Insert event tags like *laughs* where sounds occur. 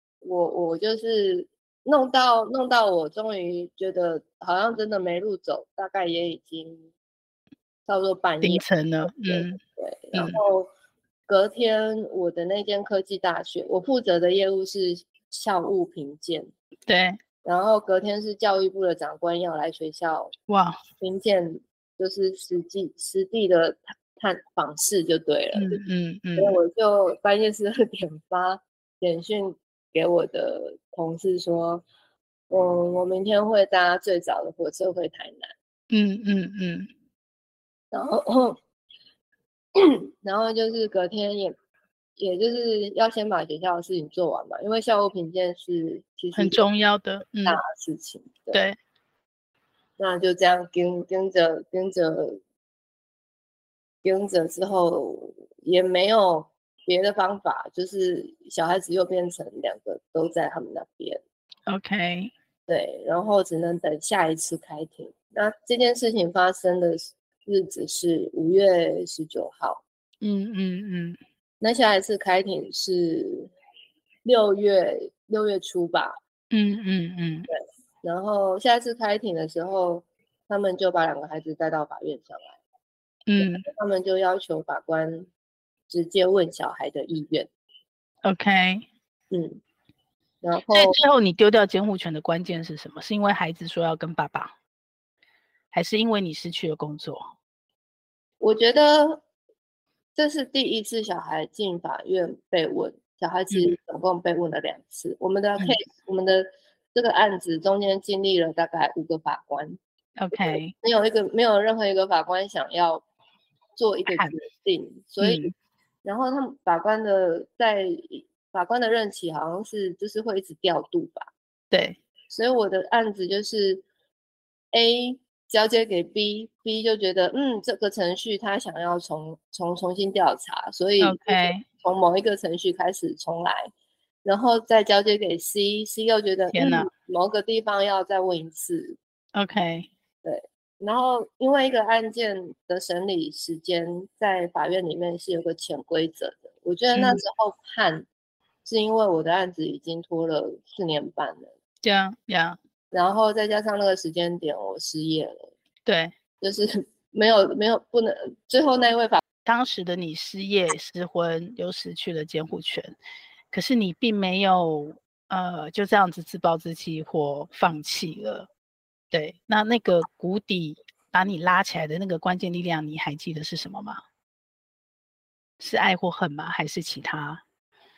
我我就是弄到弄到我终于觉得好像真的没路走，大概也已经差不多半夜凌晨了，对嗯对，然嗯后隔天我的那间科技大学，我负责的业务是校务评鉴，对，然后隔天是教育部的长官要来学校哇，评鉴，就是实际实地的探探访视就对了，嗯嗯嗯所以我就半夜十二点发简讯给我的同事说，嗯，我明天会搭最早的火车回台南，嗯嗯嗯，然后然后就是隔天也也就是要先把学校的事情做完嘛，因为校务评鉴是其实很重要的，嗯大的事情，对对，那就这样跟跟着跟着跟着之后，也没有别的方法，就是小孩子又变成两个都在他们那边， OK，对，然后只能等下一次开庭。那这件事情发生的是日子是五月十九号，嗯嗯嗯那下一次开庭是六月六月初吧，嗯嗯嗯，然后下一次开庭的时候，他们就把两个孩子带到法院上来。嗯他们就要求法官直接问小孩的意愿， ，OK。嗯，然后所以最后你丢掉监护权的关键是什么？是因为孩子说要跟爸爸，还是因为你失去了工作？我觉得这是第一次小孩进法院被问，小孩子嗯总共被问了两次。我们的嗯 case，、我们的这个案子中间经历了大概五个法官， OK，没有一个没有任何一个法官想要做一个看决定，所嗯以、然后他们法官的在法官的任期好像是就是会一直调度吧，对，所以我的案子就是 A 交接给 B，B 就觉得嗯这个程序他想要重重重新调查，所以就是 OK 从某一个程序开始重来，然后再交接给 C，C 又觉得天哪嗯某个地方要再问一次， OK，然后因为一个案件的审理时间在法院里面是有个潜规则的，我觉得那嗯时候判是因为我的案子已经拖了四年半了。这样这样，然后再加上那个时间点，我失业了，对，就是 *laughs* 没有没有不能，最后那一位法当时的你失业、失婚，又失去了监护权，可是你并没有呃就这样子自暴自弃或放弃了。对，那那个谷底把你拉起来的那个关键力量，你还记得是什么吗？是爱或恨吗？还是其他